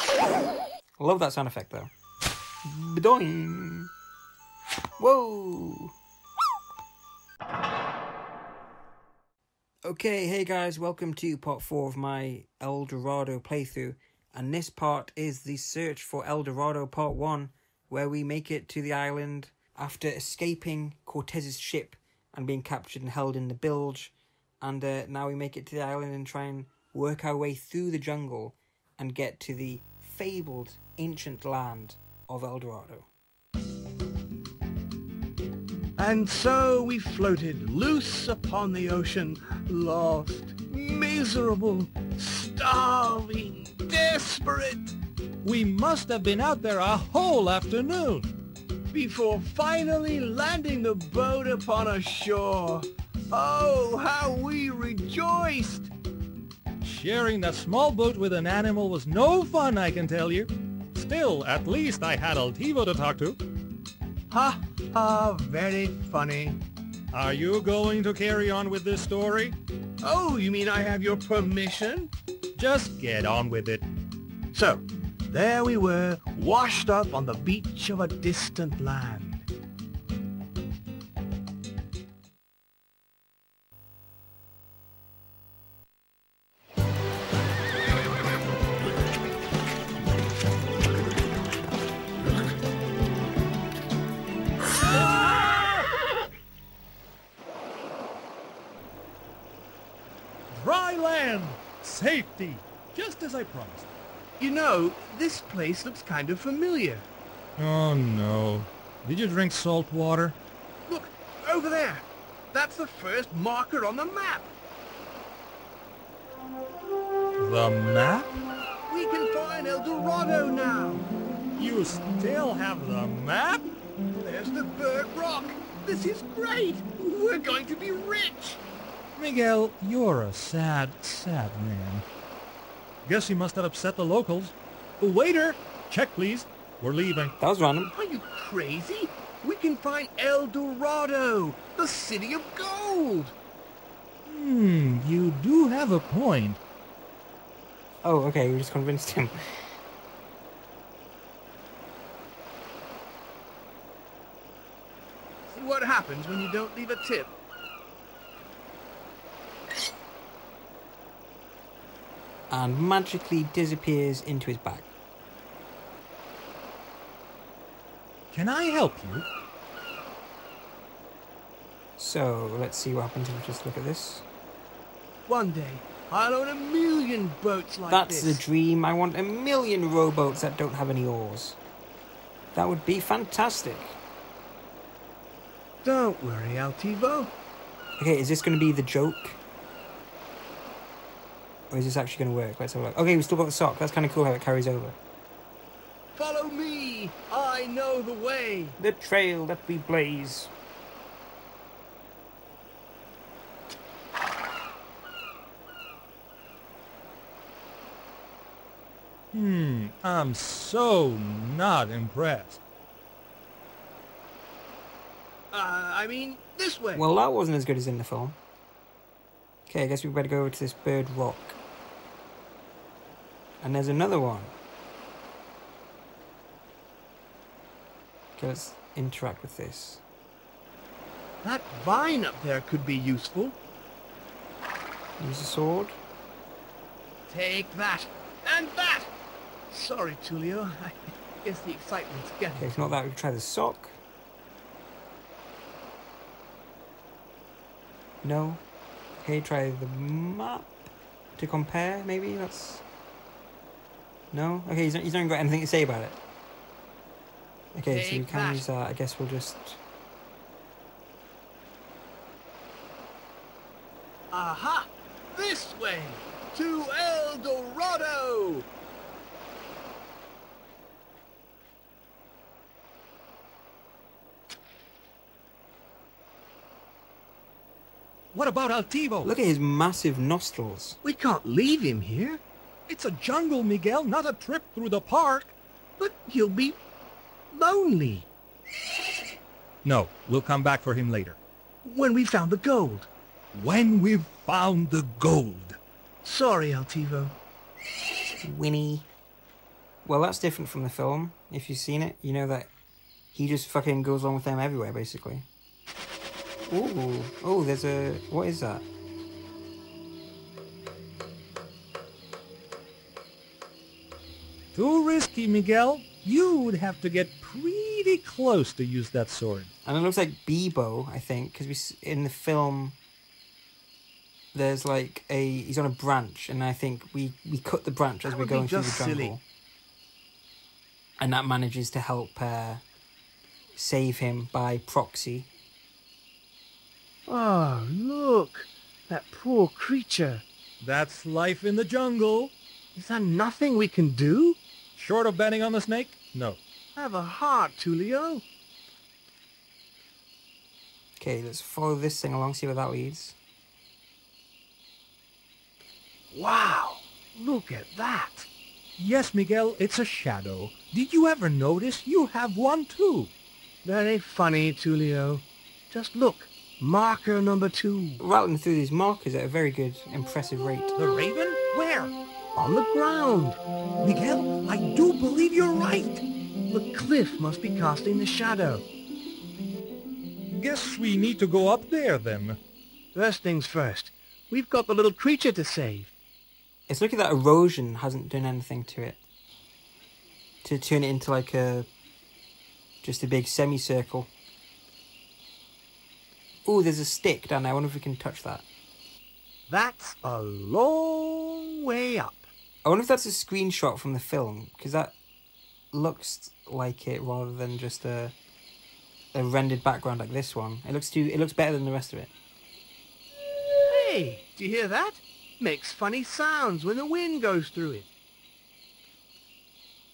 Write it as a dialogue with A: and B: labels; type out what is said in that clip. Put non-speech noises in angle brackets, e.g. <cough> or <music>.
A: Love that sound effect though. Bedoing. Whoa. Okay, hey guys, welcome to part 4 of my El Dorado playthrough. And this part is the search for El Dorado part 1, where we make it to the island after escaping Cortez's ship and being captured and held in the bilge. And uh, now we make it to the island and try and work our way through the jungle and get to the fabled ancient land of El Dorado.
B: And so we floated loose upon the ocean, lost, miserable, starving, desperate,
C: We must have been out there a whole afternoon.
B: before finally landing the boat upon a shore. Oh, how we rejoiced!
C: Sharing that small boat with an animal was no fun, I can tell you. Still, at least I had Altivo to talk to.
B: Ha ha, very funny.
C: Are you going to carry on with this story?
B: Oh, you mean I have your permission?
C: Just get on with it.
B: So, there we were, washed up on the beach of a distant land.
C: I promised.
B: You know, this place looks kind of familiar.
C: Oh no. Did you drink salt water?
B: Look, over there. That's the first marker on the map.
C: The map?
B: We can find El Dorado now.
C: You still have the map?
B: There's the bird rock. This is great. We're going to be rich.
C: Miguel, you're a sad, sad man. Guess you must have upset the locals. Waiter! Check, please. We're leaving.
A: That was random.
B: Are you crazy? We can find El Dorado, the city of gold.
C: Hmm, you do have a point.
A: Oh, okay, you just convinced him.
B: See what happens when you don't leave a tip.
A: And magically disappears into his bag.
C: Can I help you?
A: So, let's see what happens if we just look at this.
B: One day, I'll own a million boats like
A: That's the
B: this.
A: dream. I want a million rowboats that don't have any oars. That would be fantastic.
B: Don't worry, Altivo.
A: Okay, is this going to be the joke? Or is this actually going to work? Let's have a look. Okay, we still got the sock. That's kind of cool how it carries over.
B: Follow me. I know the way.
A: The trail that we blaze.
C: Hmm, I'm so not impressed.
B: Uh, I mean, this way.
A: Well, that wasn't as good as in the film. Okay, I guess we better go over to this bird rock. And there's another one. Okay, let's interact with this.
B: that vine up there could be useful.
A: Use a sword.
B: Take that. And that. Sorry, Tulio. <laughs> I guess the excitement's getting.
A: Okay, if not that, we try the sock. No. Okay, try the map to compare, maybe? That's... No? Okay, he's not, he's not even got anything to say about it. Okay, so we can
B: that.
A: use that. I guess we'll just...
B: Aha! This way! To El Dorado!
C: What about Altivo?
A: Look at his massive nostrils.
B: We can't leave him here,
C: It's a jungle, Miguel, not a trip through the park.
B: but he'll be lonely
C: No, we'll come back for him later.
B: when we found the gold.
C: When we've found the gold.
B: Sorry, Altivo.
A: Winnie. Well, that's different from the film. If you've seen it, you know that he just fucking goes on with them everywhere, basically. Ooh, oh, there's a what is that?
C: Too risky, Miguel. You would have to get pretty close to use that sword.
A: And it looks like Bibo, I think, because in the film there's like a he's on a branch, and I think we we cut the branch as we're going through the
B: just
A: jungle,
B: silly.
A: and that manages to help uh, save him by proxy.
B: Oh, look. That poor creature.
C: That's life in the jungle.
B: Is there nothing we can do?
C: Short of betting on the snake? No.
B: Have a heart, Tulio.
A: Okay, let's follow this thing along, see where that leads.
B: Wow. Look at that.
C: Yes, Miguel, it's a shadow. Did you ever notice you have one too?
B: Very funny, Tulio. Just look. Marker number two.
A: Rattling through these markers at a very good, impressive rate.
C: The raven? Where?
B: On the ground.
C: Miguel, I do believe you're right.
B: The cliff must be casting the shadow.
C: Guess we need to go up there then.
B: First things first. We've got the little creature to save.
A: It's looking that erosion hasn't done anything to it. To turn it into like a just a big semicircle. Oh, there's a stick down there. I wonder if we can touch that.
B: That's a long way up.
A: I wonder if that's a screenshot from the film because that looks like it rather than just a a rendered background like this one. It looks too. It looks better than the rest of it.
B: Hey, do you hear that? Makes funny sounds when the wind goes through it.